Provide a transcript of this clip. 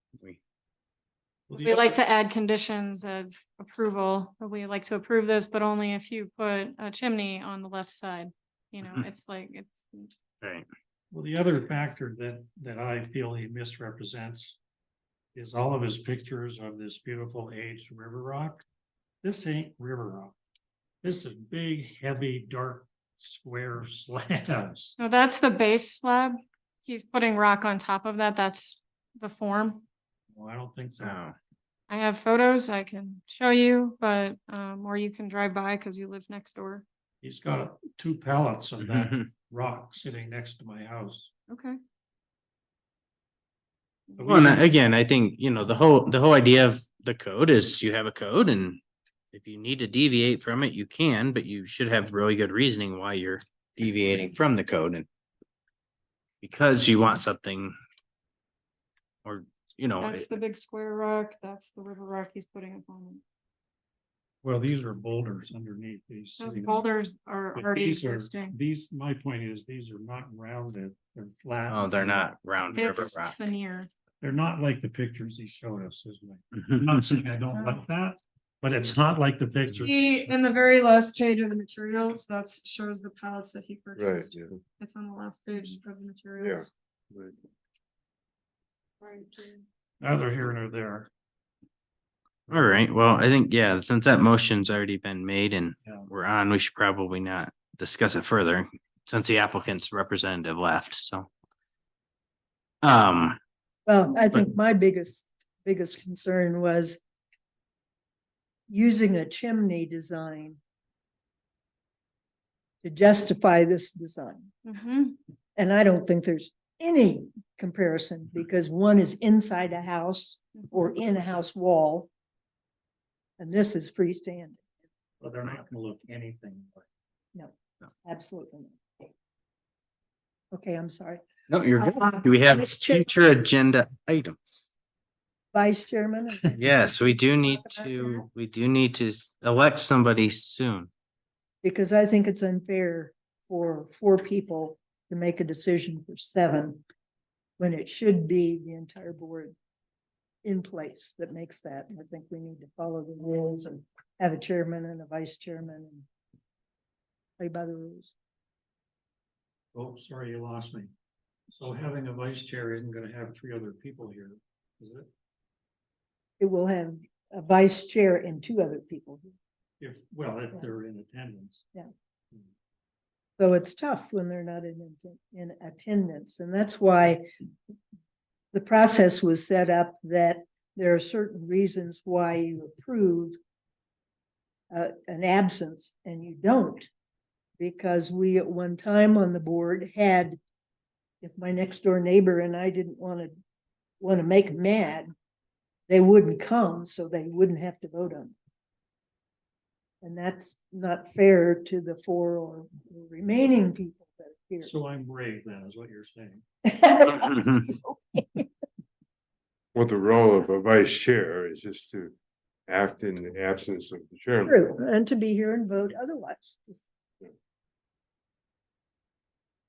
We- We like to add conditions of approval, but we like to approve this, but only if you put a chimney on the left side. You know, Mhm. it's like, it's, Right, Well, the other factor that, that I feel he misrepresents is all of his pictures of this beautiful aged river rock. This ain't river rock. This is big, heavy, dark, square slabs. no, that's the base slab. He's putting rock on top of that. That's the form. Well, I don't think so. so, I have photos I can show you, but, um, or you can drive by because you live next door. He's got two pallets of that rock sitting next to my house. Okay. But we well, and can- I- again, I think, you know, the whole, the whole idea of the code is you have a code and. If you need to deviate from it, you can, but you should have really good reasoning why you're deviating from the code and. Because you want something. Or, you know, That's it- the big square rock. That's the river rock he's putting up on. Well, these are boulders underneath these. Those sitting- boulders are but already these are- existing. These, my point is, these are not rounded, they're flat. oh, they're not round river It's rock. veneer. They're not like the pictures he showed us, isn't it? I'm Mhm. not saying I don't like that, but it's not like the pictures. He, in the very last page of the materials, that shows the pallets that he purchased. yeah. It's on the last page of the materials. Right. Right, Jane. Neither here nor there. All right, well, I think, yeah, since that motion's already been made and Yeah. we're on, we should probably not discuss it further since the applicant's representative left, so. Um, Well, I But- think my biggest, biggest concern was using a chimney design to justify this design. Mhm. And I don't think there's any comparison Mm-hmm. because one is inside a house or in a house wall. And this is freestanding. But they're not gonna look anything like. Absolutely. not. Okay, I'm sorry. no, you're Uh, good. Do we have Ms. Chair- future agenda items? Vice Chairman, Yes, we do need about to, we do need to s- elect somebody soon. because I think it's unfair for four people to make a decision for seven when it should be the entire board in place that makes that. And I think we need to follow the rules and have a chairman and a vice chairman and play by the rules. Oh, sorry, you lost me. So having a vice chair isn't gonna have three other people here, is it? It will have a vice chair and two other people. If, well, if they're in attendance. So it's tough when they're not in, atten- in attendance, and that's why the process was set up that there are certain reasons why you approve uh, an absence and you don't, because we at one time on the board had, if my next door neighbor and I didn't want to, want to make 'em mad, they wouldn't come, so they wouldn't have to vote on. it. And that's not fair to the four or remaining people that are here. So I'm brave then, is what you're saying. Well, the role of a vice chair is just to act in the absence of the True, chairman. and to be here and vote otherwise.